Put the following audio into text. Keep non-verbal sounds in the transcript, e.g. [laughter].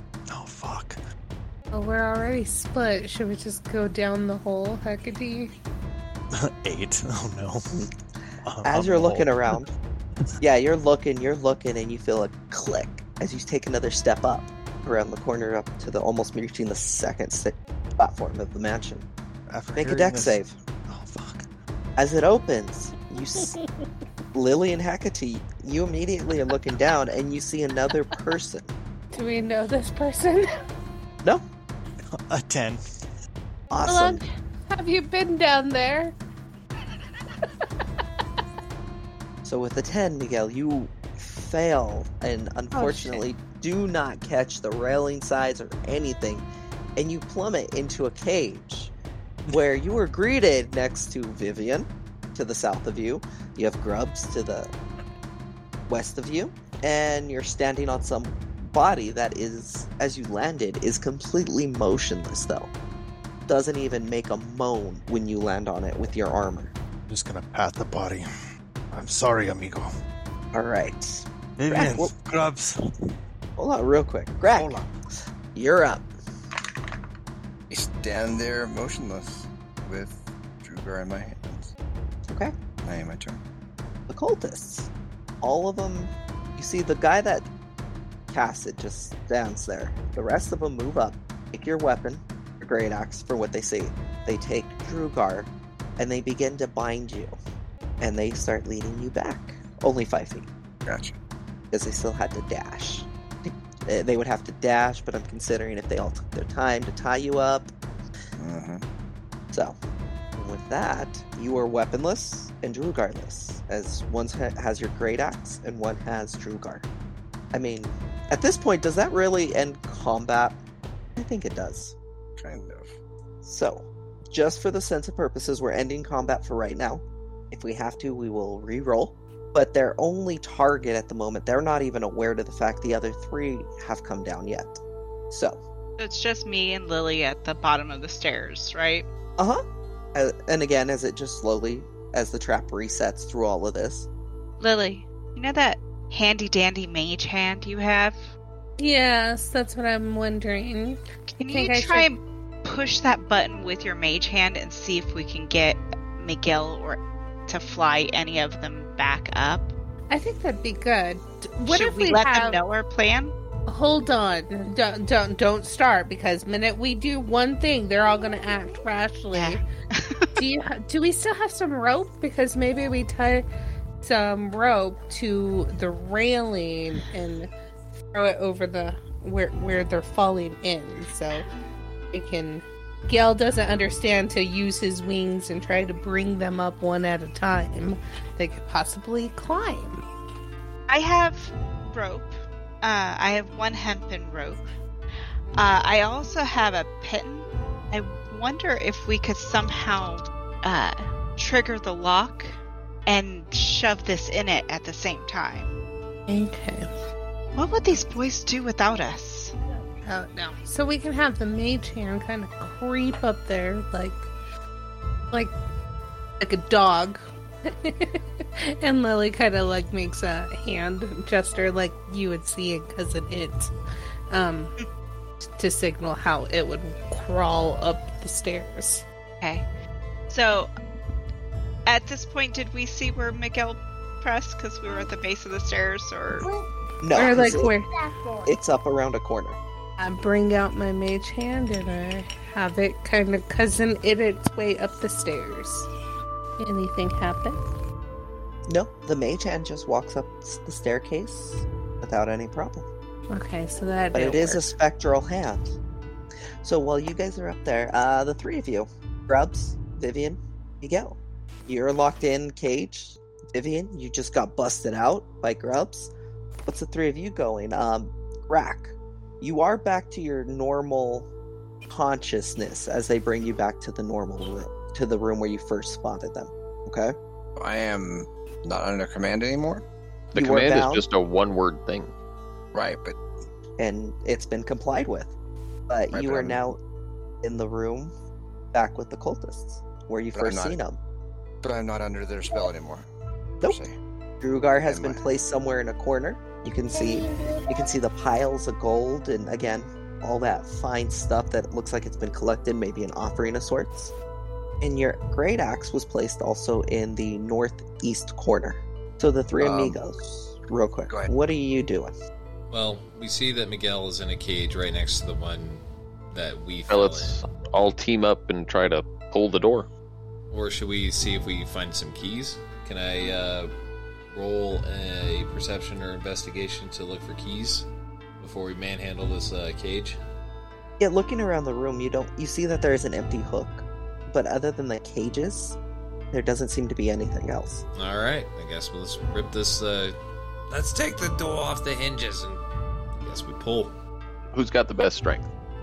Oh fuck. Oh, we're already split. Should we just go down the hole, Hecate? Eight. [laughs] Oh no. Uh, As I'm you're looking old. [laughs] around, yeah, you're looking, you're looking, and you feel a click as you take another step up around the corner up to the almost reaching the second sta- platform of the mansion. After Make a hearing deck this- save. Oh fuck. As it opens, [laughs] you s- Lily and Hecate, you immediately are looking down and you see another person. Do we know this person? No, A ten. How awesome. long have you been down there? So with the 10, Miguel, you fail and unfortunately do not catch the railing sides or anything, and you plummet into a cage where you are greeted next to Vivian to the south of you. You have Grubs to the west of you, and you're standing on some body that is, as you landed, is completely motionless though. Doesn't even make a moan when you land on it with your armor. I'm just gonna pat the body. I'm sorry, amigo. All right. Vivian, well- grubs. Hold on, real quick. Greg, Hola. you're up. I stand there motionless with Drugar in my hands. Okay. I am my turn. the cultists. All of them. You see, the guy that casts it just stands there. The rest of them move up, take your weapon, your great axe, for what they see. They take Drugar, and they begin to bind you, and they start leading you back. Only five feet, Gotcha. because they still had to dash. They they would have to dash, but I'm considering if they all took their time to tie you up, hmm so, with that, you are weaponless and Drugarless, as one ha- has your great axe and one has Drugar. I mean, at this point, does that really end combat? I think it does. Kind of. So, just for the sense of purposes, we're ending combat for right now. If we have to, we will re-roll. But their only target at the moment, they're not even aware to the fact the other three have come down yet. So, It's just me and Lily at the bottom of the stairs, right? Uh-huh. Uh, and again, as it just slowly, as the trap resets through all of this, Lily, you know that handy dandy mage hand you have? Yes, that's what I'm wondering. Can you Think I try should- and push that button with your mage hand and see if we can get Miguel or to fly any of them back up? I think that'd be good. What Should if we, let have... them know our plan? Hold on. Don't don't don't start because minute we do one thing, they're all gonna act rashly. Yeah. [laughs] do you do we still have some rope? Because maybe we tie some rope to the railing and throw it over the where where they're falling in, so we can. Gale doesn't understand to use his wings and try to bring them up one at a time. They could possibly climb. I have rope. Uh, I have one hempen rope. Uh, I also have a pitten. I wonder if we could somehow uh, trigger the lock and shove this in it at the same time. Okay. What would these boys do without us? Oh no! So we can have the mage hand kind of creep up there, like, like, like a dog. [laughs] and Lily kind of like makes a hand gesture, like you would see it because it is, um, to signal how it would crawl up the stairs. Okay. So, at this point, did we see where Miguel pressed? Because we were at the base of the stairs, or [laughs] no, or like it's, where it's up around a corner. I bring out my mage hand and I have it kind of cousin it its way up the stairs. Anything happen? No, the mage hand just walks up s- the staircase without any problem. Okay, so that But it didn't is a work. spectral hand. So while you guys are up there, uh, the three of you, Grubs, Vivian, you go. You're locked in cage. Vivian, you just got busted out by Grubs. What's the three of you going? Um, Rack, you are back to your normal consciousness as they bring you back to the normal room, to the room where you first spotted them. Okay. I am not under command anymore. The You are command is bound. just a one word thing. Right, but and it's been complied with. But Right, you but are I'm- now in the room back with the cultists where you But I'm first not- seen them. but I'm not under their spell anymore. Nope. Per se. Drugar has Am been I- placed somewhere in a corner. You can see you can see the piles of gold and again all that fine stuff that looks like it's been collected, maybe an offering of sorts. And your great axe was placed also in the northeast corner. So the three Um, amigos, real quick, go ahead. what are you doing? Well, we see that Miguel is in a cage right next to the one that we Now fell let's all team up and try to pull the door. in. Or should we see if we find some keys? Can I uh, roll a perception or investigation to look for keys before we manhandle this uh, cage? Yeah, looking around the room, you don't you see that there is an empty hook, but other than the cages, there doesn't seem to be anything else. All right, I guess we'll just rip this. Uh, let's take the door off the hinges and. I guess we pull. Who's got the best strength?